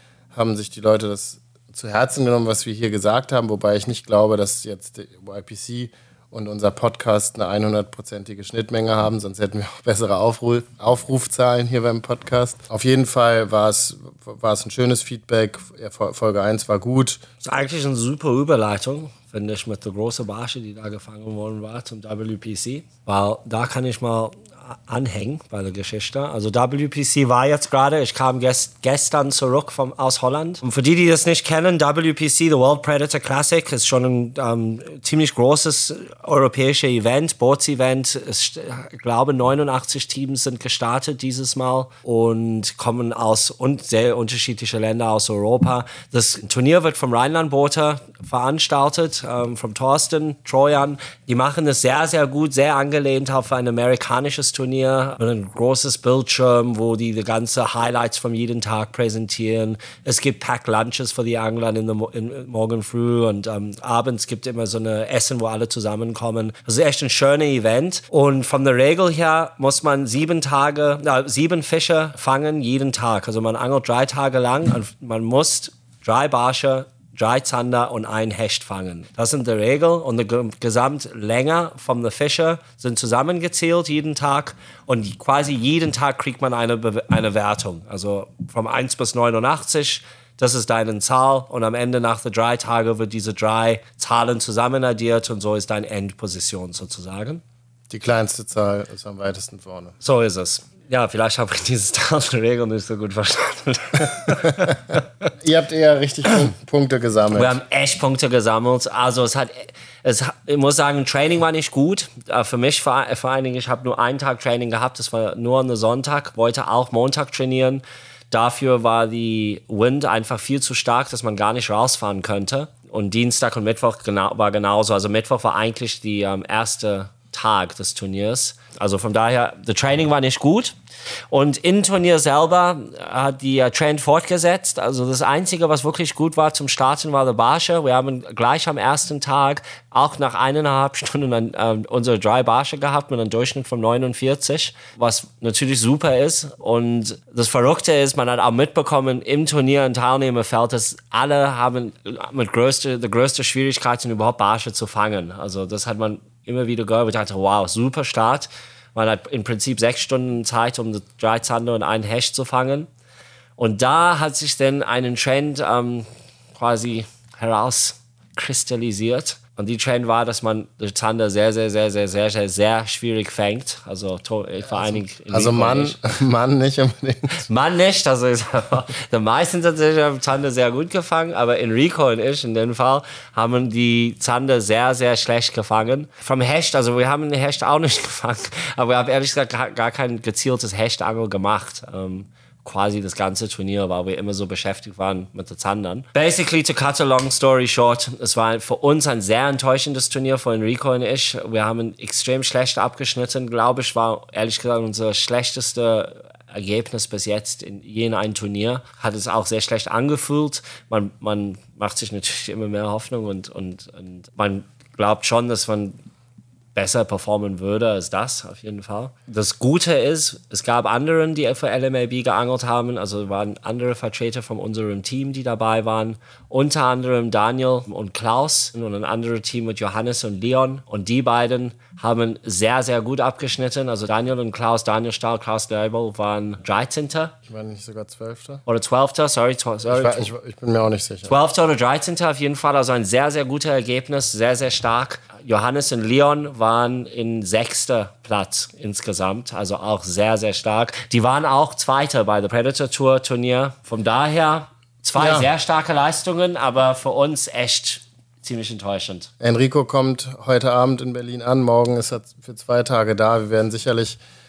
haben sich die Leute das zu Herzen genommen, was wir hier gesagt haben, wobei ich nicht glaube, dass jetzt die YPC und unser Podcast eine 100-prozentige Schnittmenge haben, sonst hätten wir auch bessere Aufruf, Aufrufzahlen hier beim Podcast. Auf jeden Fall war es, war es ein schönes Feedback. Folge 1 war gut. Das ist eigentlich eine super Überleitung, finde ich, mit der großen Barsche, die da gefangen worden war zum WPC. Weil da kann ich mal anhängen bei der Geschichte. Also WPC war jetzt gerade, ich kam gest, gestern zurück vom, aus Holland. Und für die, die das nicht kennen, WPC, the World Predator Classic, ist schon ein ähm, ziemlich großes europäisches Event, Boots-Event. Ich glaube, 89 Teams sind gestartet dieses Mal und kommen aus un sehr unterschiedlichen Ländern aus Europa. Das Turnier wird vom Rheinland-Booter veranstaltet, ähm, vom Thorsten, Trojan. Die machen es sehr, sehr gut, sehr angelehnt auf ein amerikanisches Turnier. Ein großes Bildschirm, wo die die ganze Highlights von jedem Tag präsentieren. Es gibt Pack Lunches für die Angler in der in, morgen früh und ähm, abends gibt es immer so eine Essen, wo alle zusammenkommen. Das ist echt ein schöner Event. Und von der Regel her muss man sieben Tage, äh, sieben Fische fangen jeden Tag. Also man angelt drei Tage lang und man muss drei Barsche drei Zander und ein Hecht fangen. Das sind die Regeln und die Gesamtlänge von den Fischen sind zusammengezählt jeden Tag und quasi jeden Tag kriegt man eine, eine Wertung. Also von 1 bis 89, das ist deine Zahl und am Ende nach den drei Tagen wird diese drei Zahlen zusammenaddiert und so ist deine Endposition sozusagen. Die kleinste Zahl ist am weitesten vorne. So ist es. Ja, vielleicht habe ich diese Regel nicht so gut verstanden. Ihr habt eher richtig Punkte gesammelt. Wir haben echt Punkte gesammelt. Also es hat, es, ich muss sagen, Training war nicht gut. Äh, für mich vor, vor allen Dingen, ich habe nur einen Tag Training gehabt. Das war nur an Sonntag. Wollte auch Montag trainieren. Dafür war die Wind einfach viel zu stark, dass man gar nicht rausfahren könnte. Und Dienstag und Mittwoch genau, war genauso. Also Mittwoch war eigentlich die ähm, erste Tag des Turniers. Also von daher, das Training war nicht gut. Und im Turnier selber hat die Trend fortgesetzt. Also das Einzige, was wirklich gut war zum Starten, war der Barsche. Wir haben gleich am ersten Tag, auch nach eineinhalb Stunden, äh, unsere drei Barsche gehabt mit einem Durchschnitt von 49, was natürlich super ist. Und das Verrückte ist, man hat auch mitbekommen im Turnier im Teilnehmerfeld, dass alle haben mit größte, der größte Schwierigkeiten überhaupt Barsche zu fangen. Also das hat man immer wieder gehört. Ich dachte, wow, super Start. Man hat im Prinzip sechs Stunden Zeit, um drei Zander und einen Hecht zu fangen. Und da hat sich dann einen Trend ähm, quasi herauskristallisiert. Und die Trend war, dass man Zander sehr, sehr, sehr, sehr, sehr, sehr, sehr schwierig fängt. Also vor allen Dingen. Also Mann, Mann nicht unbedingt. Mann nicht. Also die meisten tatsächlich haben Zander sehr gut gefangen, aber Enrico und ich in dem Fall haben die Zander sehr, sehr schlecht gefangen. Vom Hecht, also wir haben den Hecht auch nicht gefangen, aber wir haben ehrlich gesagt gar, gar kein gezieltes Hechtangel gemacht. Ähm, quasi das ganze Turnier, weil wir immer so beschäftigt waren mit den Zandern. Basically, to cut a long story short, es war für uns ein sehr enttäuschendes Turnier von Enrico und ich. Wir haben extrem schlecht abgeschnitten, glaube ich, war ehrlich gesagt unser schlechteste Ergebnis bis jetzt in jenem Turnier. Hat es auch sehr schlecht angefühlt. Man, man macht sich natürlich immer mehr Hoffnung und, und, und man glaubt schon, dass man besser performen würde als das, auf jeden Fall. Das Gute ist, es gab anderen, die für LMAB geangelt haben, also waren andere Vertreter von unserem Team, die dabei waren, unter anderem Daniel und Klaus und ein anderes Team mit Johannes und Leon. Und die beiden haben sehr, sehr gut abgeschnitten. Also Daniel und Klaus, Daniel Stahl, Klaus Leibel waren 13. Ich meine nicht sogar 12. Oder 12. Sorry, sorry. Ich, ich, ich, bin mir auch nicht sicher. 12. oder 13. auf jeden Fall. Also ein sehr, sehr gutes Ergebnis, sehr, sehr stark. Johannes und Leon waren in sechster Platz insgesamt, also auch sehr, sehr stark. Die waren auch Zweiter bei der Predator Tour Turnier. Von daher zwei ja. sehr starke Leistungen, aber für uns echt ziemlich enttäuschend. Enrico kommt heute Abend in Berlin an, morgen ist er für zwei Tage da. Wir werden sicherlich